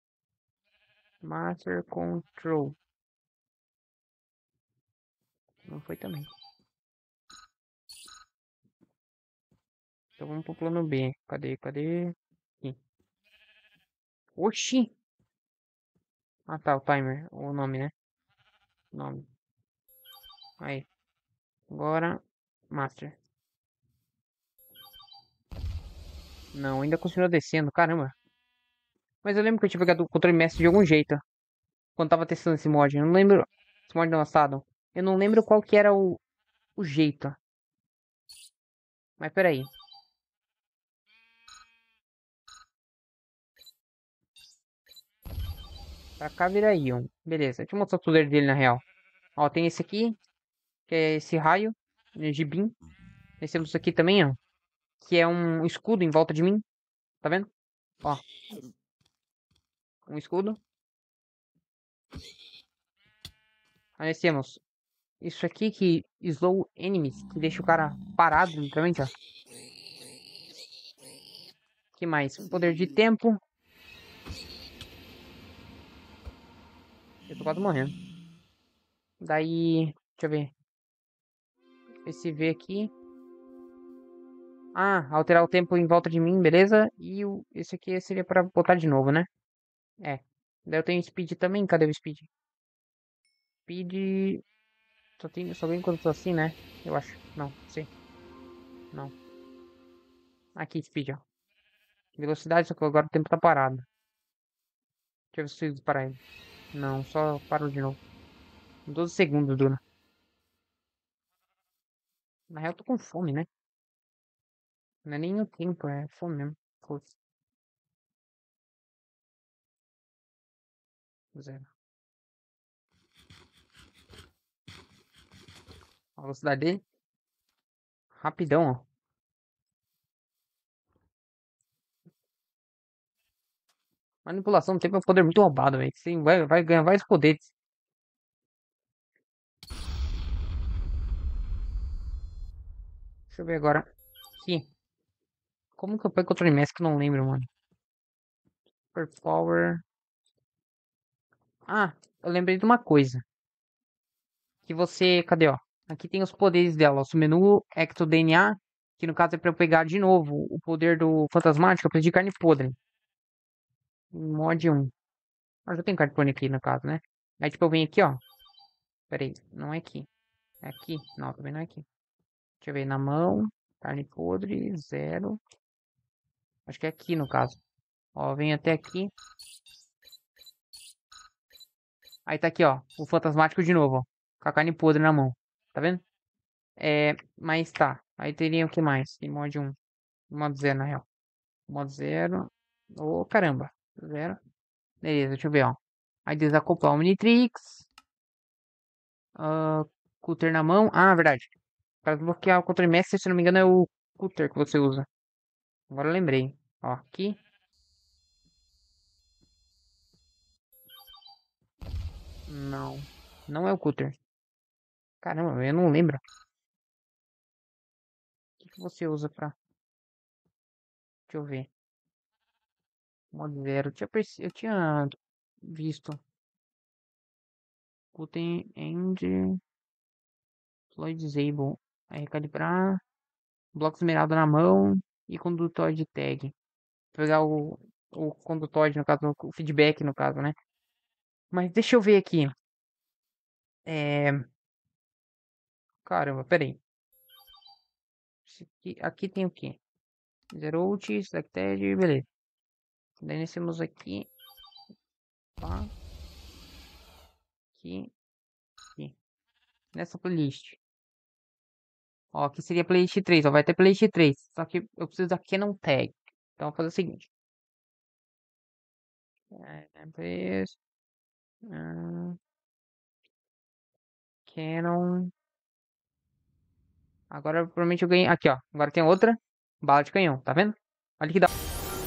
Master Control. Não foi também. Então vamos pro plano B. Cadê? Cadê? Aqui. Oxi! Ah tá, o timer, o nome, né? Nome. Aí. Agora, master. Não, ainda continua descendo, caramba. Mas eu lembro que eu tinha pegado o controle mestre de algum jeito. Quando tava testando esse mod. Eu não lembro. Esse mod lançado. Eu não lembro qual que era o, o jeito. Mas peraí. Pra cá vira Ion. Beleza, deixa eu mostrar o poder dele na real. Ó, tem esse aqui, que é esse raio, energia beam. Nós temos isso aqui também, ó. Que é um escudo em volta de mim. Tá vendo? Ó. Um escudo. Aí nós temos isso aqui que slow enemies, que deixa o cara parado, literalmente, ó. que mais? Poder de tempo. Eu tô quase morrendo. Daí, deixa eu ver. Esse V aqui. Ah, alterar o tempo em volta de mim, beleza? E o, esse aqui seria pra botar de novo, né? É. Daí eu tenho speed também. Cadê o speed? Speed... Só, tem, só vem quando tô assim, né? Eu acho. Não, sim. Não. Aqui, speed, ó. Velocidade, só que agora o tempo tá parado. Deixa eu ver se eu parar ele. Não, só parou de novo. 12 segundos, Duna. Na real, eu tô com fome, né? Não é nem no tempo, é fome mesmo. Foda-se. Zero. A velocidade dele. Rapidão, ó. Manipulação do tempo é um poder muito roubado, velho. Sim, vai, vai ganhar vários poderes. Deixa eu ver agora. Aqui. Como que eu pego controle Mask que eu não lembro, mano? Super Power. Ah, eu lembrei de uma coisa. Que você. Cadê, ó? Aqui tem os poderes dela. O menu Ecto DNA. Que no caso é pra eu pegar de novo o poder do Fantasmático. Eu preciso de carne podre mod 1. Ah, já tem cartone aqui no caso, né? Aí tipo eu venho aqui, ó. Pera aí, não é aqui. É aqui? Não, também não é aqui. Deixa eu ver, na mão. Carne podre, zero. Acho que é aqui no caso. Ó, vem até aqui. Aí tá aqui, ó. O fantasmático de novo, ó. Com a carne podre na mão. Tá vendo? É, mas tá. Aí teria o que mais? Tem mod 1. Mod 0, na real. Mod 0. Ô, oh, caramba. Zero. Beleza, deixa eu ver, ó. Aí desacoplar o Omnitrix. Uh, Cutter na mão. Ah, verdade. Para desbloquear o controle mestre, se não me engano, é o Cutter que você usa. Agora eu lembrei. Ó, aqui. Não. Não é o Cutter. Caramba, eu não lembro. O que, que você usa pra... Deixa eu ver. Modo zero. Eu tinha, perce... eu tinha visto. Guten End. Floyd Disable. Aí recalibrar. Bloco esmeralda na mão. E condutor de tag. Pegar o, o condutor, no caso, o feedback, no caso, né? Mas deixa eu ver aqui. É... Caramba, peraí. Aqui, aqui tem o quê? Zero ult, selected, beleza. Daí nós aqui. Tá. Aqui. Aqui. Nessa playlist. Ó, aqui seria playlist 3, ó. Vai ter playlist 3. Só que eu preciso da Canon Tag. Então, vou fazer o seguinte. Uh, Canon. Agora provavelmente eu ganhei. Aqui, ó. Agora tem outra. Bala de canhão, tá vendo? Olha que da